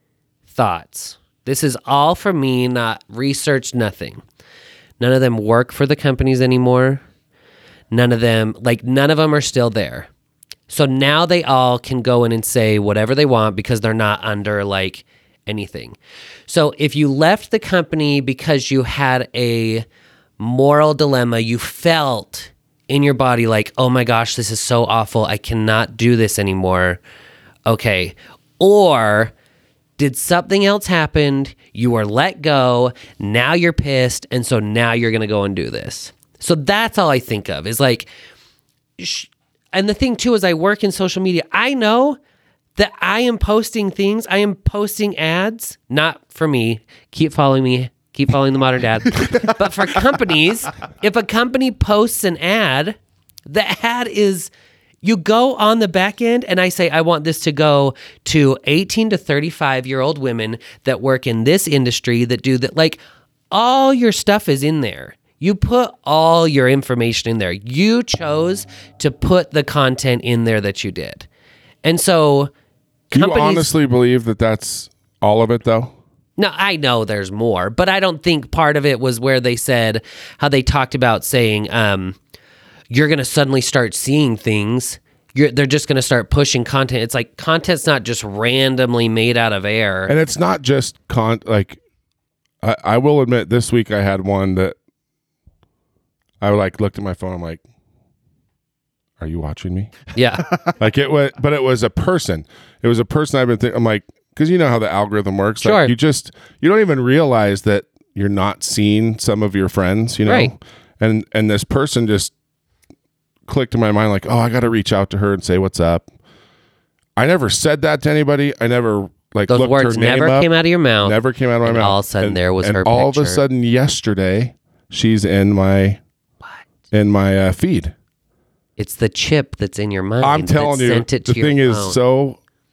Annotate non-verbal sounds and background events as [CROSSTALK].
thoughts. This is all from me, not research, nothing. None of them work for the companies anymore. None of them, like, none of them are still there. So now they all can go in and say whatever they want because they're not under like anything. So if you left the company because you had a moral dilemma, you felt in your body like, oh my gosh, this is so awful. I cannot do this anymore. Okay. Or did something else happen? You were let go. Now you're pissed. And so now you're going to go and do this. So that's all I think of is like, sh- and the thing too is I work in social media. I know that I am posting things. I am posting ads, not for me. Keep following me. Keep following the modern dad. but for companies, if a company posts an ad, the ad is you go on the back end and I say I want this to go to 18 to 35 year old women that work in this industry that do that like all your stuff is in there. You put all your information in there. You chose to put the content in there that you did. And so Do you companies- honestly believe that that's all of it, though? no, I know there's more, but I don't think part of it was where they said how they talked about saying um, you're going to suddenly start seeing things. You're, they're just going to start pushing content. It's like content's not just randomly made out of air. [LAUGHS] And it's not just con like I, I will admit this week I had one that I like looked at my phone, I'm like, Are you watching [LAUGHS] me? Yeah. like it was but it was a person. It was a person I've been thinking I'm like, because you know how the algorithm works. Sure. Like you just you don't even realize that you're not seeing some of your friends, you know? Right. And and this person just clicked in my mind like, oh, I gotta reach out to her and say what's up. I never said that to anybody. I never like Those looked words her name never up came out of your mouth. never came out of my And mouth. all of a sudden there was and her All of a picture. sudden yesterday, she's in my in my uh, feed. It's the chip that's in your mind. I'm that telling you, sent it the to your thing is phone. so